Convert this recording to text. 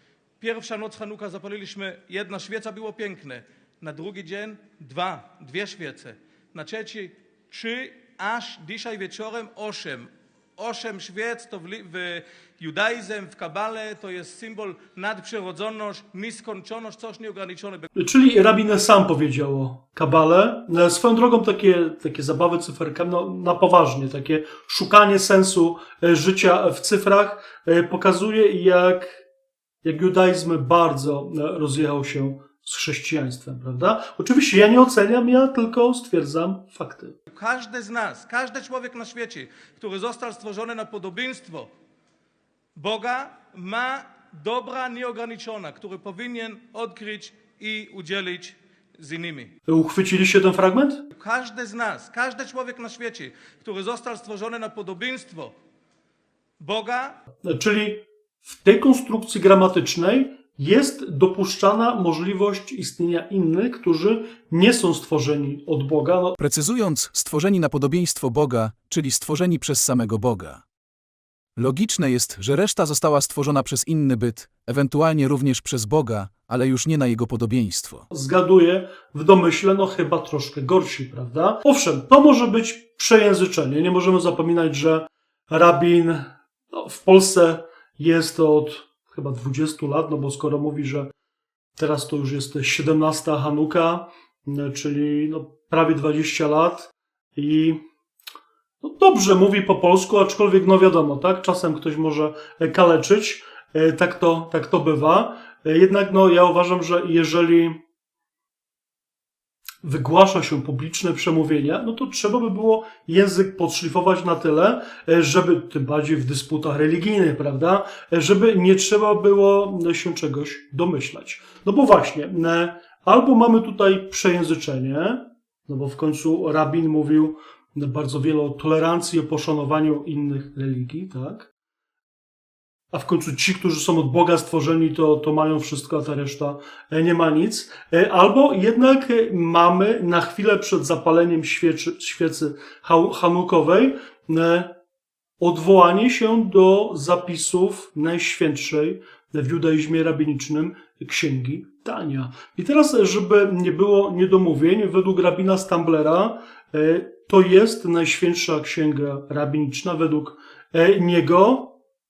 Pierwsza noc Hanuka zapaliliśmy, jedna świeca było piękne. Na drugi dzień dwa, dwie świece. Na trzeci czy aż dzisiaj wieczorem osiem. Osiem świec to w, w judaizm, w kabale to jest symbol nadprzyrodzoność, nieskończoność, coś nieograniczone. Czyli rabin sam powiedział o kabale. E, Swoją drogą takie, takie zabawy cyferkami, no, na poważnie, takie szukanie sensu e, życia w cyfrach e, pokazuje, jak, jak judaizm bardzo e, rozjechał się z chrześcijaństwem, prawda? Oczywiście ja nie oceniam, ja tylko stwierdzam fakty. Każdy z nas, każdy człowiek na świecie, który został stworzony na podobieństwo Boga, ma dobra nieograniczona, który powinien odkryć i udzielić z innymi. Uchwyciliście ten fragment? Każdy z nas, każdy człowiek na świecie, który został stworzony na podobieństwo Boga, Czyli w tej konstrukcji gramatycznej jest dopuszczana możliwość istnienia innych, którzy nie są stworzeni od Boga. No, Precyzując, stworzeni na podobieństwo Boga, czyli stworzeni przez samego Boga. Logiczne jest, że reszta została stworzona przez inny byt, ewentualnie również przez Boga, ale już nie na jego podobieństwo. zgaduję w domyśle, no chyba troszkę gorsi, prawda? Owszem, to może być przejęzyczenie. Nie możemy zapominać, że rabin no, w Polsce jest od chyba 20 lat, no bo skoro mówi, że teraz to już jest 17 Hanuka, no, czyli no, prawie 20 lat i no, dobrze mówi po polsku, aczkolwiek no wiadomo, tak, czasem ktoś może kaleczyć, E, tak to, tak to bywa. E, Jednak no, ja uważam, że jeżeli wygłasza się publiczne przemówienia, no to trzeba by było język podszlifować na tyle, e, żeby, tym bardziej w dysputach religijnych, prawda, e, żeby nie trzeba było się czegoś domyślać. No bo właśnie, e, albo mamy tutaj przejęzyczenie, no bo w końcu rabin mówił bardzo wiele o tolerancji, o poszanowaniu innych religii, tak? A w końcu ci, którzy są od Boga stworzeni, to, to mają wszystko, a ta reszta e, nie ma nic. E, Albo jednak e, mamy na chwilę przed zapaleniem świecy, świecy hanukowej odwołanie się do zapisów najświętszej w judaizmie rabinicznym księgi Tania. I teraz, żeby nie było niedomówień, według rabina Stamblera to jest najświętsza księga rabiniczna. Według niego